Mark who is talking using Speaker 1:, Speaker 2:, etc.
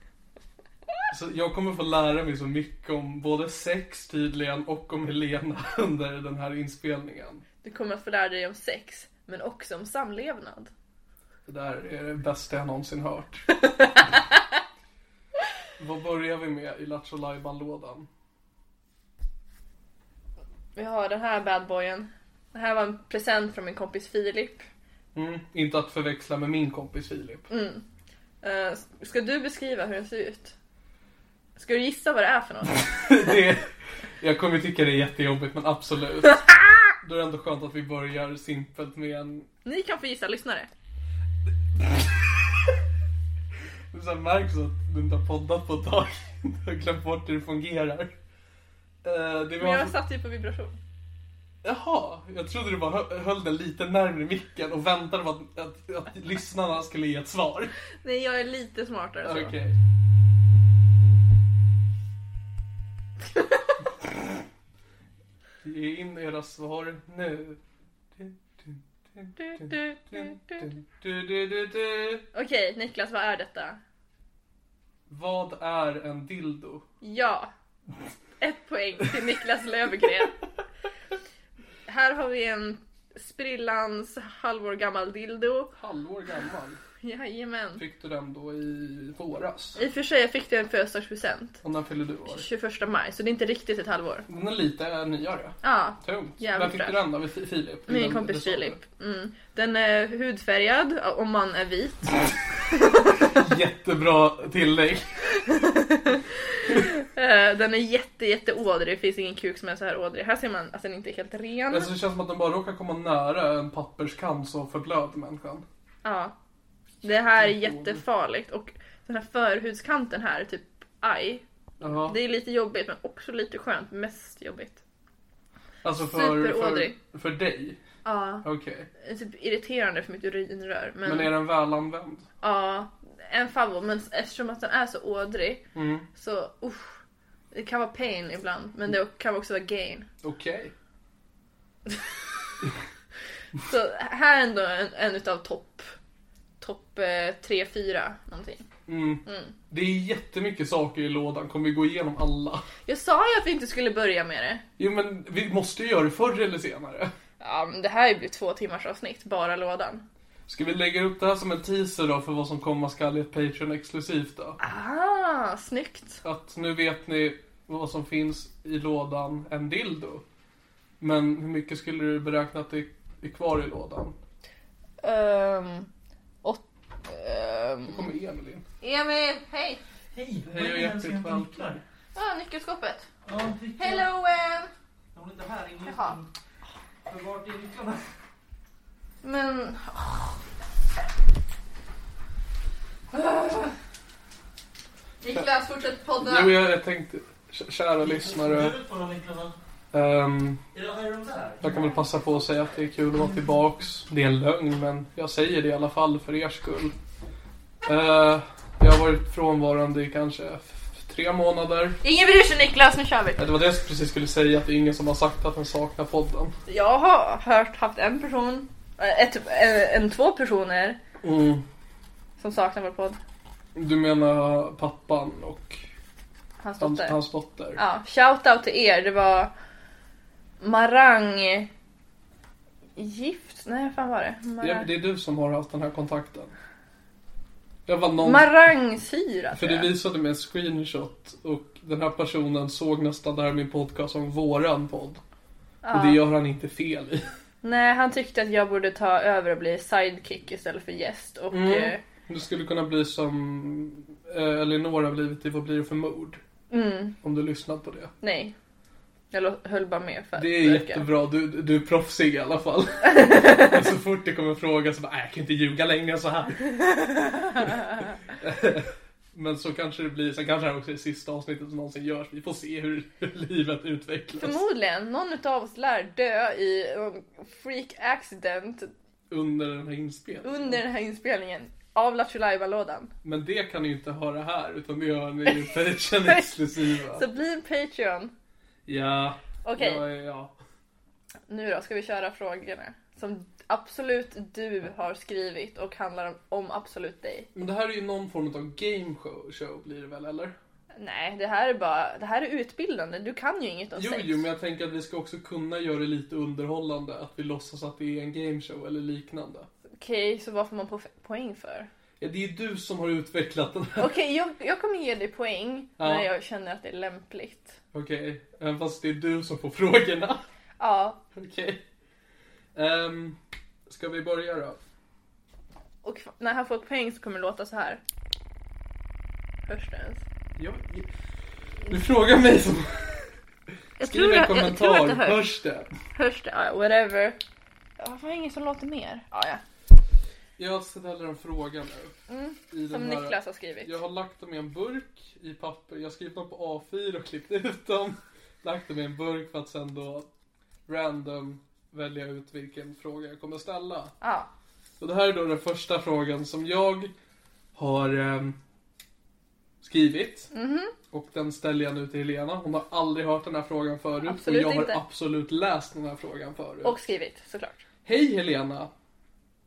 Speaker 1: Så jag kommer få lära mig så mycket om både sex tydligen och om Helena under den här inspelningen.
Speaker 2: Du kommer att få lära dig om sex, men också om samlevnad.
Speaker 1: Det där är det bästa jag någonsin hört. Vad börjar vi med i Lattjo lådan
Speaker 2: Vi har den här badboyen. Det här var en present från min kompis Filip.
Speaker 1: Mm, inte att förväxla med min kompis Filip.
Speaker 2: Mm. Eh, Ska du beskriva hur den ser ut? Ska du gissa vad det är för något?
Speaker 1: Det, jag kommer tycka det är jättejobbigt, men absolut. Då är det ändå skönt att vi börjar simpelt med en...
Speaker 2: Ni kan få gissa, lyssnare.
Speaker 1: Det så här märks att du inte har poddat på ett tag. Du har glömt bort hur det fungerar. Eh, det
Speaker 2: Men
Speaker 1: var...
Speaker 2: jag satt ju på vibration.
Speaker 1: Jaha, jag trodde du bara hö- höll den lite närmre micken och väntade på att, att, att lyssnarna skulle ge ett svar.
Speaker 2: Nej, jag är lite smartare än så.
Speaker 1: Okej. Ge in era svar nu.
Speaker 2: Du, du, du, du.
Speaker 1: Du, du, du, du.
Speaker 2: Okej, Niklas, vad är detta?
Speaker 1: Vad är en dildo?
Speaker 2: Ja! Ett poäng till Niklas Löfgren. Här har vi en sprillans halvår gammal dildo.
Speaker 1: Halvår gammal.
Speaker 2: Jajamän.
Speaker 1: Fick du den då i våras?
Speaker 2: I och för sig fick jag en födelsedagspresent.
Speaker 1: Och när fyllde du år?
Speaker 2: 21 maj, så det är inte riktigt ett halvår.
Speaker 1: Den är lite nyare.
Speaker 2: Ja,
Speaker 1: Tungt.
Speaker 2: Jävligt
Speaker 1: Där fick du
Speaker 2: fräsch.
Speaker 1: den av Fi- Filip. I
Speaker 2: min
Speaker 1: den-
Speaker 2: kompis
Speaker 1: det sa du.
Speaker 2: Filip. Mm. Den är hudfärgad om man är vit.
Speaker 1: Jättebra tillägg.
Speaker 2: Eh, Den är jätte, jätte ådrig. Det finns ingen kuk som är så här ådrig. Här ser man att den inte är helt ren.
Speaker 1: Alltså, det känns som att den bara råkar komma nära en papperskam så förblöder människan.
Speaker 2: Ja. Det här är jättefarligt. Och den här förhudskanten här, typ aj.
Speaker 1: Jaha.
Speaker 2: Det är lite jobbigt men också lite skönt. Mest jobbigt.
Speaker 1: Alltså för,
Speaker 2: superådrig.
Speaker 1: för, för dig?
Speaker 2: Ja.
Speaker 1: Okej.
Speaker 2: Det är typ irriterande för mitt urinrör. Men,
Speaker 1: Men är den väl använd?
Speaker 2: ja, en favorit. Men eftersom att den är så ådrig
Speaker 1: Mm.
Speaker 2: så usch. Det kan vara pain ibland men det kan också vara gain.
Speaker 1: Okej.
Speaker 2: Så här är ändå en, en utav topp topp eh, tre fyra någonting.
Speaker 1: Mm. Det är jättemycket saker i lådan. Kommer vi gå igenom alla?
Speaker 2: Jag sa ju att vi inte skulle börja med det.
Speaker 1: Jo men vi måste ju göra det förr eller senare.
Speaker 2: Ja, men det här blir två timmars avsnitt, bara lådan.
Speaker 1: Ska vi lägga upp det här som en teaser då för vad som komma skall i ett Patreon exklusivt då?
Speaker 2: Ah, snyggt.
Speaker 1: Att nu vet ni vad som finns i lådan, en dildo. Men hur mycket skulle du beräkna att det är kvar i lådan?
Speaker 2: Um, åt, ehm,
Speaker 1: Kommer Emil
Speaker 2: Emil, hej!
Speaker 3: Hej!
Speaker 1: Hej och hjärtligt välkomna.
Speaker 2: Ah, nyckelskåpet.
Speaker 3: Ja, nycklar.
Speaker 2: Hello Em!
Speaker 3: Hon är inte här inne just
Speaker 2: Jaha.
Speaker 3: nu. För vart är nycklarna?
Speaker 2: Men... Ah. Niklas, fortsätt
Speaker 1: Jo,
Speaker 2: podda.
Speaker 1: jag, jag tänkte, k- kära lyssnare.
Speaker 3: Är det på de nycklarna?
Speaker 1: ehm,
Speaker 3: Är det- Är de där?
Speaker 1: jag kan väl passa på att säga att det är kul att vara tillbaks. Det är en lögn, men jag säger det i alla fall för er skull. Eh, jag har varit frånvarande i kanske f- tre månader.
Speaker 2: Ingen bryr sig Niklas, nu kör vi.
Speaker 1: Eh, Det var det jag precis skulle säga, att det är ingen som har sagt att den saknar podden.
Speaker 2: Jag har hört, haft en person, eh, ett, eh, en, två personer som saknar vår podd.
Speaker 1: Du menar pappan och
Speaker 2: Hans
Speaker 1: hans,
Speaker 2: dotter.
Speaker 1: hans dotter?
Speaker 2: Ja, shoutout till er. Det var Marang... Gift? Nej, vad fan var det?
Speaker 1: Det,
Speaker 2: Marang...
Speaker 1: det är du som har haft den här kontakten. Jag var någon...
Speaker 2: Marangsyra
Speaker 1: För
Speaker 2: tror
Speaker 1: det
Speaker 2: jag.
Speaker 1: visade mig en screenshot och den här personen såg nästan det här min podcast som våran podd. Och det gör han inte fel i.
Speaker 2: Nej, han tyckte att jag borde ta över och bli sidekick istället för gäst. Och
Speaker 1: Mm.
Speaker 2: eh,
Speaker 1: Du skulle kunna bli som eh, Elinor har blivit i Vad blir det för mord?
Speaker 2: mm,
Speaker 1: Om du lyssnat på det.
Speaker 2: nej. Jag lå- höll bara med för att
Speaker 1: Det är
Speaker 2: verka-
Speaker 1: jättebra, du, du är proffsig i alla fall. Men så fort det kommer en fråga så bara, "Äh, jag kan inte ljuga längre än så här. Men så kanske det blir, sen kanske det här också är sista avsnittet som någonsin görs. Vi får se hur, hur livet utvecklas.
Speaker 2: Förmodligen, någon utav oss lär dö i um, freak accident
Speaker 1: Under den här inspelningen.
Speaker 2: under den här inspelningen av Lattjo lådan
Speaker 1: Men det kan ni ju inte höra här, utan det hör ni ju på Patreon exklusiva.
Speaker 2: Så bli en Patreon.
Speaker 1: Ja,
Speaker 2: Okej,
Speaker 1: jag är- ja.
Speaker 2: nu då ska vi köra frågorna. Som absolut du har skrivit och handlar om, om absolut dig.
Speaker 1: Men det här är ju någon form av game show, show blir det väl, eller?
Speaker 2: Nej, det här är bara, det här är utbildande. Du kan ju inget om
Speaker 1: Jo,
Speaker 2: sex.
Speaker 1: jo, men jag tänker att vi ska också kunna göra det lite underhållande. Att vi låtsas att det är en gameshow eller liknande.
Speaker 2: Okej, så vad får man po- poäng för?
Speaker 1: Ja, det är ju du som har utvecklat den här.
Speaker 2: Okej, jag, jag kommer ge dig poäng
Speaker 1: Ja.
Speaker 2: när jag känner att det är lämpligt.
Speaker 1: Okej, okay. fast det är du som får frågorna.
Speaker 2: Ja,
Speaker 1: Okej. Ehm, ska vi börja då?
Speaker 2: och f- när han får poäng så kommer det låta så här. Hörs det ens?
Speaker 1: Jag... Du frågar mig som...
Speaker 2: Jag
Speaker 1: Skriv en kommentar.
Speaker 2: jag tror att det hörs. Hörs,
Speaker 1: hörs det?
Speaker 2: det? Ja, whatever. Ja, Varför har ingen som låter mer? Ja, ja.
Speaker 1: Jag ställer en fråga nu.
Speaker 2: Mm,
Speaker 1: I
Speaker 2: Som Niklas har skrivit.
Speaker 1: Jag har lagt dem i en burk i papper. Jag har skrivit dem på A4 och klippt ut dem. Lagt dem i en burk för att sen då random välja ut vilken fråga jag kommer ställa.
Speaker 2: Ja.
Speaker 1: Och det här är då den första frågan som jag har ehm, skrivit.
Speaker 2: Mhm.
Speaker 1: Och den ställer jag nu till Helena. Hon har aldrig hört den här frågan förut.
Speaker 2: Absolut
Speaker 1: och jag
Speaker 2: inte.
Speaker 1: har absolut läst den här frågan förut.
Speaker 2: Och skrivit, såklart.
Speaker 1: Hej Helena!